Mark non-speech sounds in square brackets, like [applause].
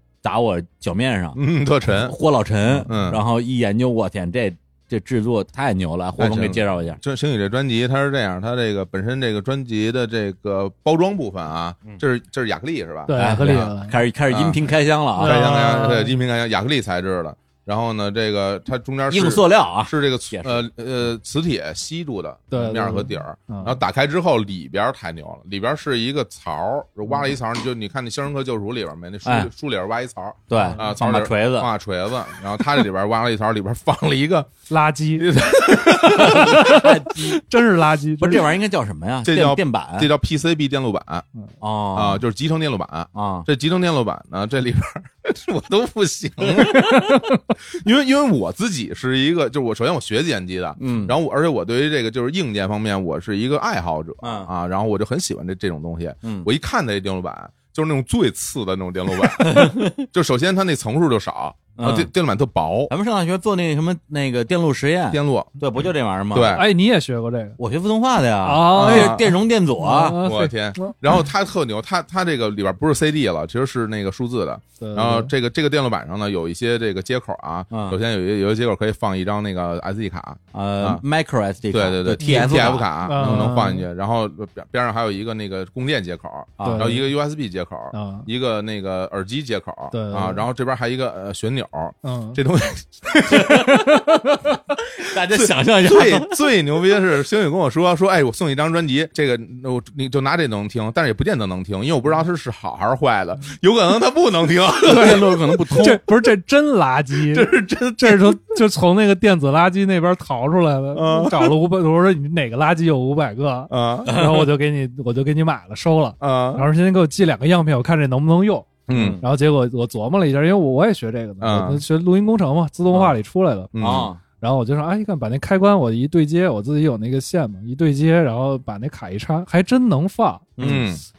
打我脚面上，嗯，特沉，霍老陈，嗯然后一研究，我天，这这制作太牛了，霍总给介绍一下，这星宇这专辑，它是这样，它这个本身这个专辑的这个包装部分啊，嗯这是这是亚克力是吧？对，哎亚克力对啊了。开始开始音频开箱了啊，开箱开箱，啊对，音频开箱，亚克力材质的。然后呢，这个它中间是硬塑料啊，是这个也是呃呃磁铁吸住的对对嗯面儿和底儿，然然后打开之后里边儿太牛了，里边儿是一个槽儿，就挖了一槽儿，你就你嗯看那《肖申克救赎》里边儿没那书哎书里边儿挖一槽儿对啊，槽放儿把里边锤儿子放，把锤子，然后它这里边儿挖了一槽儿，里边儿放了一 [laughs] 个，垃圾，真是垃圾，不是真这玩意儿应该叫什么呀？这电叫电板这叫 PCB 电路板啊，哎哦就是集成电路板。啊这集成电路板呢，这里边儿 [laughs] 我都 [laughs] 不行，因为因为我自己是一个，就是我首先我学计算机的，嗯，然后我而且我对于这个就是硬件方面我是一个爱好者嗯啊，然后我就很喜欢这这种东西，嗯我一看那电路板，就是那种最次的那种电路板， [laughs] 就首先它那层数就少，然后嗯电电路板特薄，咱们上大学做那个什么那个电路实验，电路对，不就这玩意儿吗？对，，哎，你也学过这个我学自动化的呀，哦而且电容电阻啊，啊我嘿的天嗯！然后它特牛，它它这个里边不是 CD 了，其实是那个数字的。对啊然后这个这个电路板上呢，有一些这个接口啊嗯，首先有一有一接口可以放一张那个 SD 卡，呃啊，micro SD 对卡对对 TF TF 卡卡嗯能能放进去。然后边边上还有一个那个供电接口，啊对然后一个 USB 接口，啊，一个那个耳机接口对对啊，对然后这边还一个呃旋钮，嗯，这 [laughs] 东西大家想象一下，最最牛逼的是，星宇跟我说说，哎，我送你一张专辑，这个我你就拿这能听，但是也不见得能听，因为我不知道它是好还是坏 [laughs] 的，有可能它不能听，电路可能不通这不是这真垃 [laughs] 圾，这是真这是从就从那个电子垃圾那边逃出来的，啊嗯找了五百，我说你哪个垃圾有五百 [laughs] 个，啊然后我就给你，我就给你买了，收了。啊然后今天给我寄两个样品，我看这能不能用。嗯然后结果我琢磨了一下，因为我我也学这个的，嗯我学录音工程嘛，自动化里出来的。嗯啊，然后我就说，哎，你看把那开关我一对接，我自己有那个线嘛，一对接，然后把那卡一插，还真能放。嗯，